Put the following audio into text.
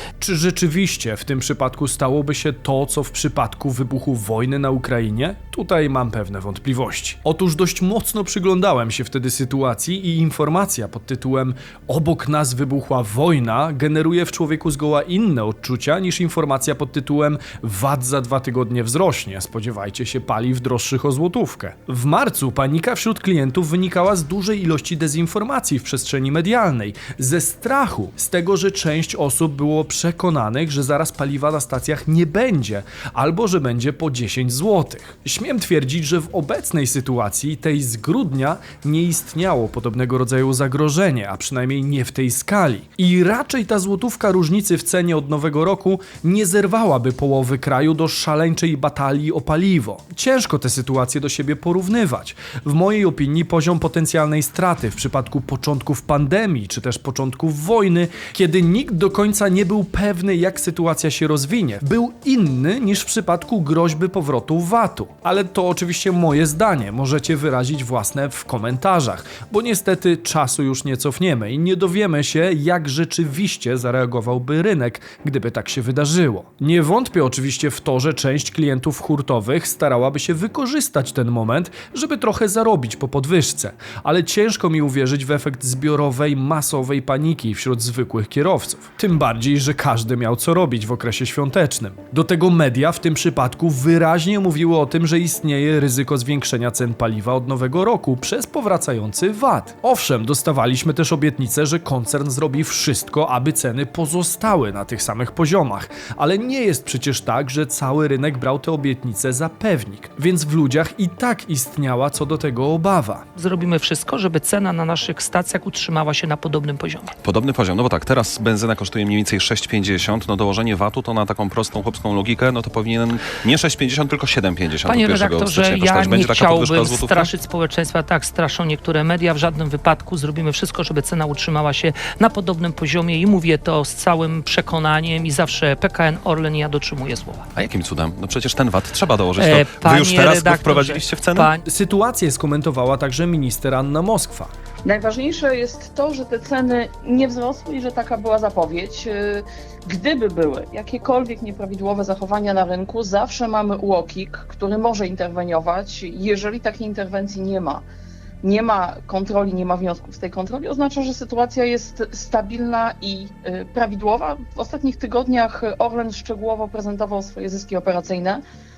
Czy rzeczywiście w tym przypadku stałoby się to, co w przypadku wybuchu wojny na Ukrainie? Tutaj mam pewne wątpliwości. Otóż dość mocno przyglądałem się wtedy sytuacji i informacja pod tytułem Obok nas wybuchła wojna generuje w człowieku zgoła inne odczucia niż informacja pod tytułem VAT za dwa tygodnie wzrośnie, spodziewajcie się paliw droższych o złotówkę. W marcu panika wśród klientów wynikała z dużej ilości dezinformacji w przestrzeni medialnej, ze strachu, z tego, że część osób było przekonanych, że zaraz paliwa na stacjach nie będzie, albo że będzie po 10 zł. Śmiem twierdzić, że w obecnej sytuacji, tej z grudnia, nie istniało podobnego rodzaju zagrożenie, a przynajmniej nie w tej skali. I raczej ta złotówka różnicy w cenie od nowego roku nie zerwałaby połowy kraju do szaleńczej batalii o paliwo. Ciężko te sytuacje do siebie porównywać. W mojej opinii poziom potencjalnej straty w przypadku początków pandemii, czy też początków wojny, kiedy nikt do końca nie był pewny, jak sytuacja się rozwinie, był inny niż w przypadku groźby powrotu VAT-u. Ale to oczywiście moje zdanie, możecie wyrazić własne w komentarzach, bo niestety czasu już nie cofniemy i nie dowiemy się, jak rzeczywiście zareagowałby rynek, gdyby tak się wydarzyło. Nie wątpię oczywiście w to, że część klientów hurtowych starałaby się wykorzystać ten moment, żeby trochę zarobić po podwyżce, ale ciężko mi uwierzyć w efekt zbiorowej, masowej paniki wśród zwykłych kierowców. Tym bardziej, że każdy miał co robić w okresie świątecznym. Do tego media w tym przypadku wyraźnie mówiły o tym, że istnieje ryzyko zwiększenia cen paliwa od nowego roku przez powracający VAT. Owszem, dostawaliśmy też obietnicę, że koncern zrobi wszystko, aby ceny pozostały na tych samych poziomach, ale nie jest przecież tak, że cały rynek brał te obietnice za pewnik, więc w ludziach i tak istniała co do tego obawa. Zrobimy wszystko, żeby cena na naszych stacjach utrzymała się na podobnym poziomie. Podobny poziom, no bo tak, teraz benzyna kosztuje mniej więcej 6,50, no dołożenie VAT-u to na taką prostą chłopską logikę, no to powinien nie 6,50, tylko 7,50 Panie od 1 redaktorze, ja nie chciałbym straszyć społeczeństwa, tak straszą niektóre media. W żadnym wypadku zrobimy wszystko, żeby cena utrzymała się na podobnym poziomie i mówię to z całym przekonaniem i zawsze PKN Orlen ja dotrzymuję słowa. A jakim cudem? No przecież ten VAT trzeba dołożyć, E, to wy już panie teraz wprowadziliście w ceny? Pań, Sytuację skomentowała także minister Anna Moskwa. Najważniejsze jest to, że te ceny nie wzrosły i że taka była zapowiedź. Yy, Gdyby były jakiekolwiek nieprawidłowe zachowania na rynku, zawsze mamy UOKiK, który może interweniować. Jeżeli takiej interwencji nie ma, nie ma kontroli, nie ma wniosków z tej kontroli, oznacza, że sytuacja jest stabilna i yy, prawidłowa. W ostatnich tygodniach Orlen szczegółowo prezentował swoje zyski operacyjne.